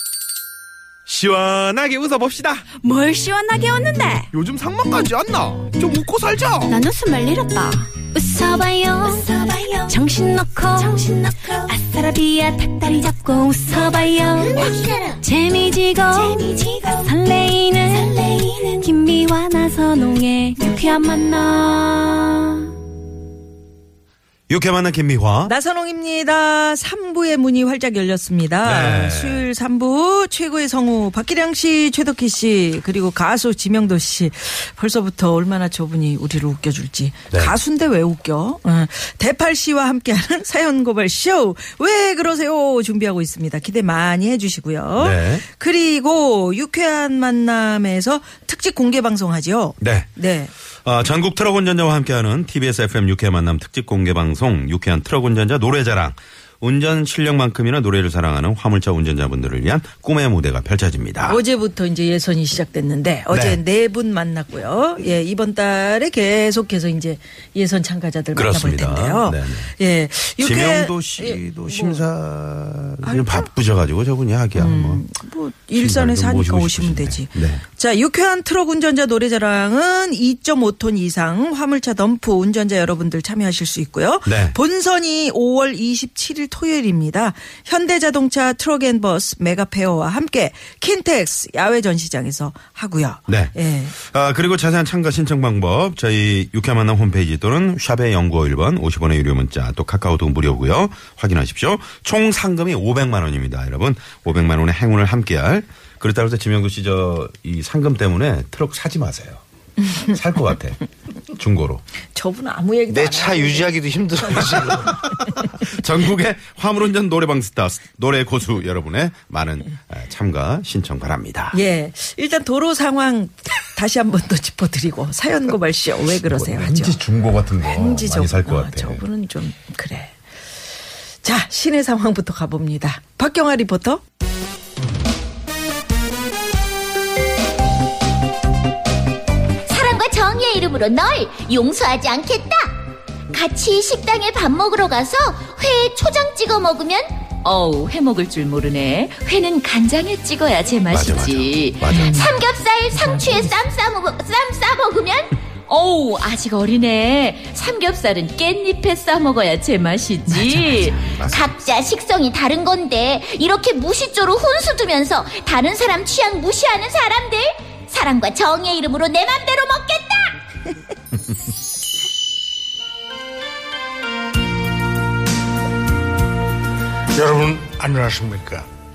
시원하게 웃어봅시다. 뭘 시원하게 웃는데 요즘 상만까지 안 나. 좀 웃고 살자. 난 웃음을 잃었다 웃어봐요, 웃어봐요. 정신 놓고 정신 놓고 아싸라비아 닭다리 잡고 웃어봐요 재미지고 재미지고 설레이는 설레이는 김미와 나선홍의 유쾌한 만남 이렇게 만난 김미화. 나선홍입니다. 3부의 문이 활짝 열렸습니다. 네. 수요일 3부 최고의 성우 박기량 씨, 최덕희 씨, 그리고 가수 지명도 씨. 벌써부터 얼마나 저분이 우리를 웃겨줄지. 네. 가수인데 왜 웃겨? 어. 대팔 씨와 함께하는 사연 고발 쇼. 왜 그러세요? 준비하고 있습니다. 기대 많이 해주시고요. 네. 그리고 유쾌한 만남에서 특집 공개 방송하죠. 네. 네. 아, 전국 트럭 운전자와 함께하는 TBS FM 유쾌 만남 특집 공개 방송 유쾌한 트럭 운전자 노래자랑. 운전 실력만큼이나 노래를 사랑하는 화물차 운전자분들을 위한 꿈의 무대가 펼쳐집니다. 어제부터 뭐, 이제 예선이 시작됐는데 어제 네 분 만났고요. 예, 이번 달에 계속해서 이제 예선 참가자들 그렇습니다. 네, 만나볼 텐데요. 예. 이렇게- 지명도 예, 씨도 뭐, 심사 지금 바쁘셔가지고 저분이 하기야 뭐. 뭐 일산에서 신발도 하니까 모시고 오시면 싶으신데. 되지. 네. 자, 유쾌한 트럭 운전자 노래자랑은 2.5톤 이상 화물차 덤프 운전자 여러분들 참여하실 수 있고요. 네. 본선이 5월 27일 토요일입니다. 현대자동차 트럭앤버스 메가페어와 함께 킨텍스 야외 전시장에서 하고요. 네. 예. 아, 그리고 자세한 참가 신청 방법 저희 육회 만남 홈페이지 또는 샵의 연구 1번 50원의 유료 문자 또 카카오톡 무료고요. 확인하십시오. 총 상금이 500만 원입니다. 여러분 500만 원의 행운을 함께할 그렇다고 해서 지명도 씨 저 이 상금 때문에 트럭 사지 마세요. 살 것 같아. 중고로. 저분은 아무 얘기도 안 내 차 유지하기도 힘들어요 지금. 전국의 화물운전 노래방 스타 노래 고수 여러분의 많은 에, 참가 신청 바랍니다. 예. 일단 도로 상황 다시 한 번 더 짚어드리고 사연 고발쇼 뭐 왜 그러세요 하죠. 중고 같은 거 왠지 어, 많이 살 것 저분, 아, 같아. 저분은 좀 그래. 자 시내 상황부터 가봅니다. 박경아 리포터. 사랑과 정의의 이름으로 널 용서하지 않겠다. 같이 식당에 밥 먹으러 가서 회에 초장 찍어 먹으면 어우 회 먹을 줄 모르네. 회는 간장에 찍어야 제맛이지. 맞아, 맞아. 맞아. 삼겹살 상추에 쌈싸 먹으면 어우 아직 어리네. 삼겹살은 깻잎에 싸 먹어야 제맛이지. 각자 식성이 다른 건데 이렇게 무시조로 혼수 두면서 다른 사람 취향 무시하는 사람들 사랑과 정의의 이름으로 내 맘대로 먹겠다. 여러분 안녕하십니까